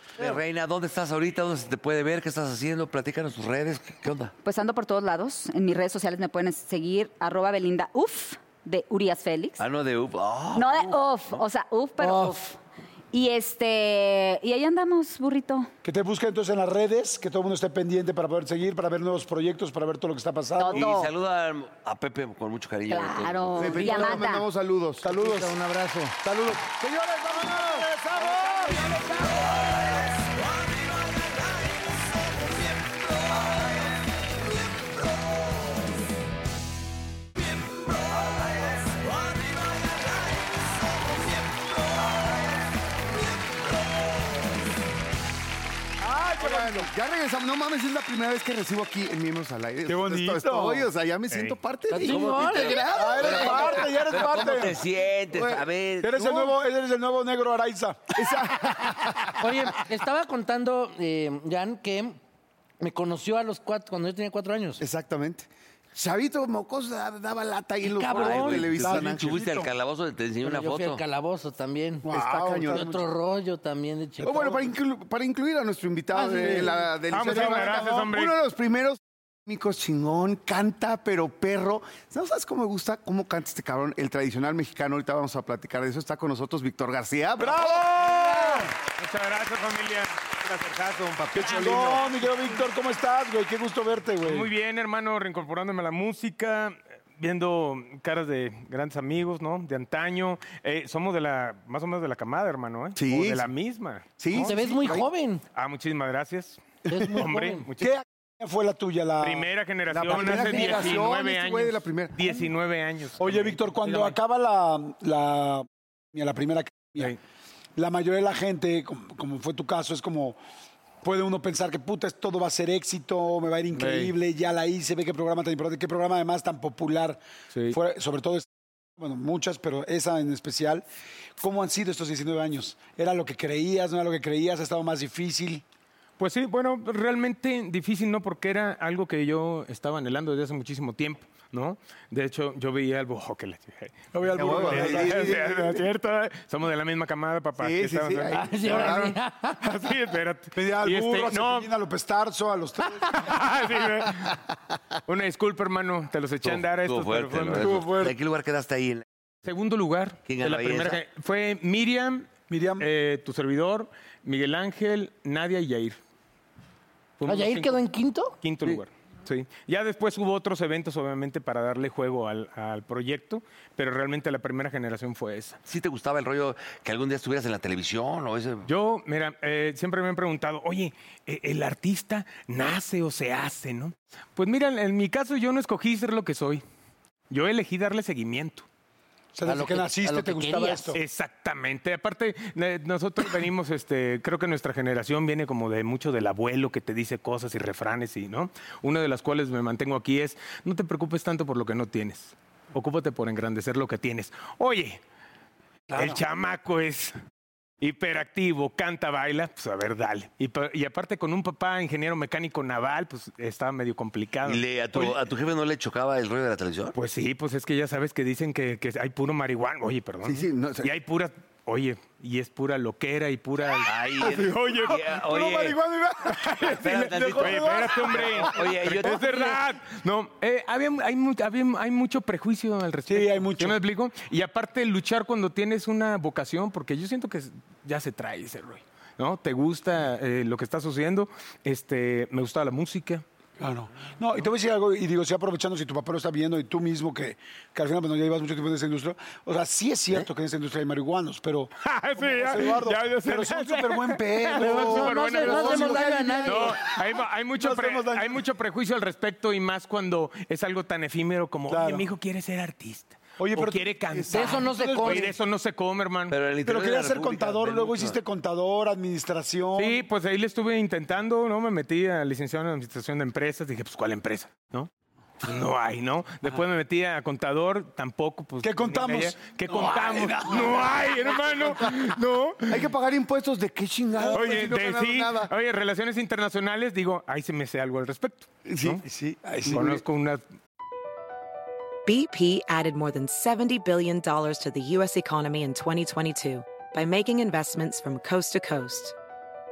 Eh, Reina, ¿dónde estás ahorita? ¿Dónde se te puede ver? ¿Qué estás haciendo? Platícanos tus redes. ¿Qué- ¿Qué onda? Pues ando por todos lados. En mis redes sociales me pueden seguir arroba Belinda Uf de Urias Félix. Ah, no, de UP. Ah, No de off, o sea, uf, Uf. pero uf. Y este, y ahí andamos, burrito. Que te busquen entonces en las redes, que todo el mundo esté pendiente para poder seguir, para ver nuevos proyectos, para ver todo lo que está pasando. Y todo. saluda a Pepe con mucho cariño. Claro. De Y Oh, Pepito le Amanda. mandamos saludos. Saludos. Un abrazo. Saludos. Señores, vámonos. Regresamos. pues, Ya regresamos. No mames, es la primera vez que recibo aquí en Miembros al Aire. Qué bonito. Esto Estoy, o sea, ya me siento parte de chingón. te grabas? Ah, eres parte, ya eres Pero ¿Cómo te parte. sientes? A ver. Eres el, nuevo, eres el nuevo negro Araiza. Oye, estaba contando, eh, Jan, que me conoció a los cuatro, cuando yo tenía cuatro años. Exactamente. Chavito Mocoso da- daba lata ahí en los cabrón. foros de Ay, Televisa. está San bien Ángel. Subiste al calabozo te enseñé Pero una yo fui foto. al calabozo también. Está Wow, cañón. Y otro rollo también de chico. Oh, bueno, para, inclu- para incluir a nuestro invitado Ah, sí. de la deliciosa muchísimas banda, gracias, hombre. Uno de los primeros micos chingón, canta, pero perro. ¿No sabes cómo me gusta cómo canta este cabrón? El tradicional mexicano, ahorita vamos a platicar de eso. Está con nosotros Víctor García. ¡Bravo! Muchas gracias, familia. Un acercazo, un Qué papel chingón, mi querido Víctor, ¿cómo estás, güey? Qué gusto verte, güey. Muy bien, hermano, reincorporándome a la música, eh, viendo caras de grandes amigos, ¿no? De antaño. Eh, somos de la, más o menos de la camada, hermano, ¿eh? Sí. O de la misma. Sí, Te ves muy ahí- joven. Ah, muchísimas gracias. Te ves muy Hombre, joven. muchas- ¿Qué fue la tuya? La... Primera La generación, primera hace generación, 19 este años. güey de la primera. 19 años. Oye, Víctor, cuando Dígame. acaba la, la, la primera Sí. academia, la mayoría de la gente, como, como fue tu caso, es como. Puede uno pensar que puta, es- todo va a ser éxito, me va a ir increíble, ya la hice, ve qué programa tan importante, qué programa además tan popular. Fue, sobre todo, es- bueno, muchas, pero esa en especial. ¿Cómo han sido estos 19 años? ¿Era lo que creías, no era lo que creías? ¿Ha estado más difícil? Pues sí, bueno, realmente difícil, ¿no? Porque era algo que yo estaba anhelando desde hace muchísimo tiempo, ¿no? De hecho, yo veía al burro que le Yo veía al huevo, burro. que sí, sí, sí. ¿Cierto? ¿eh? Somos de la misma camada, papá. Sí, ¿Qué sí, estabas sí. hablando? ahí- Sí, ahora mira. Ah, Sí, espérate. Pedía al Y este, burro, a no, Cepillín, a López Tarso, a los tres. sí, güey. Una disculpa, hermano. Te los eché a andar a Estuvo estos, pero fuerte, fue- ¿no? estuvo Eso. fuerte. ¿De qué lugar quedaste ahí? en- Segundo lugar ¿Quién de ganó la ahí primera esa? que- fue Miriam, Miriam. eh, tu servidor, Miguel Ángel, Nadia y Yair. Ah, Fuimos los ¿Yair cinco. quedó en quinto? Quinto lugar. Sí. Ya después hubo otros eventos, obviamente, para darle juego al, al proyecto, pero realmente la primera generación fue esa. ¿Sí te gustaba el rollo que algún día estuvieras en la televisión o ese? Yo, mira, eh, siempre me han preguntado, oye, eh, ¿el artista nace o se hace, no? Pues mira, en- en mi caso yo no escogí ser lo que soy. Yo elegí darle seguimiento. O sea, A desde lo que, que- a naciste lo te que gustaba querías. esto. Exactamente. Aparte, eh, nosotros venimos, este, creo que nuestra generación viene como de mucho del abuelo que te dice cosas y refranes y, ¿no? Una de las cuales me mantengo aquí es, no te preocupes tanto por lo que no tienes. Ocúpate por engrandecer lo que tienes. Oye, el chamaco es hiperactivo, canta, baila, pues a ver, dale. Y, pa- y aparte con un papá ingeniero mecánico naval, pues estaba medio complicado. ¿Y le- a, tu, a tu jefe no le chocaba el rollo de la televisión? Pues sí, pues es que ya sabes que dicen que, que hay puro marihuana. Oye, perdón. Sí, sí, no, o sea- Y hay pura, oye, y es pura loquera y pura. Ay, oye, oye, oye. Espérate tantito. Oye, espérate, hombre. Oye, yo Es verdad. No, eh, había- hay, mu- había- hay mucho prejuicio al respecto. Sí, hay mucho. ¿Sí me explico? Y aparte, luchar cuando tienes una vocación, porque yo siento que es- ya se trae ese rollo. ¿No? ¿Te gusta eh, lo que está sucediendo? Este, me gusta la música. Claro. No, y te voy a decir algo, y digo, sí, aprovechando, si tu papá lo está viendo y tú mismo, que, que al final pues, no, ya llevas mucho tiempo en esta industria, o sea, sí es cierto que en esta industria hay marihuanos, pero. Ah, Sí, como ya, José Eduardo, ya, ya sé. pero son súper buen pedo. Pero son No, súper no, buena se- no persona. hacemos daño a nadie. No, hay, mu- hay mucho No pre- hacemos daño. hay mucho prejuicio al respecto y más cuando es algo tan efímero como, oye, Claro. mi hijo quiere ser artista. Oye, o pero- quiere cantar. De eso no se Oye, come. de eso no se come, hermano. Pero, en el Pero interior de la querías ser República contador, ven luego mucho. hiciste contador, administración. Sí, pues ahí le estuve intentando, ¿no? Me metí a licenciado en Administración de Empresas. Dije, pues, ¿cuál empresa? ¿No? Pues, No hay, ¿no? Después me metí a contador, tampoco. Pues, ¿Qué tenía contamos? idea. ¿Qué contamos? no hay, hermano. No. Hay que pagar impuestos de qué chingado. Pues, Oye, si no de- ganaron sí, nada. oye, relaciones internacionales, digo, ahí se me sé algo al respecto. Sí, ¿no? sí, ay, sí. Conozco unas BP added more than $70 billion to the U.S. economy in 2022 by making investments from coast to coast.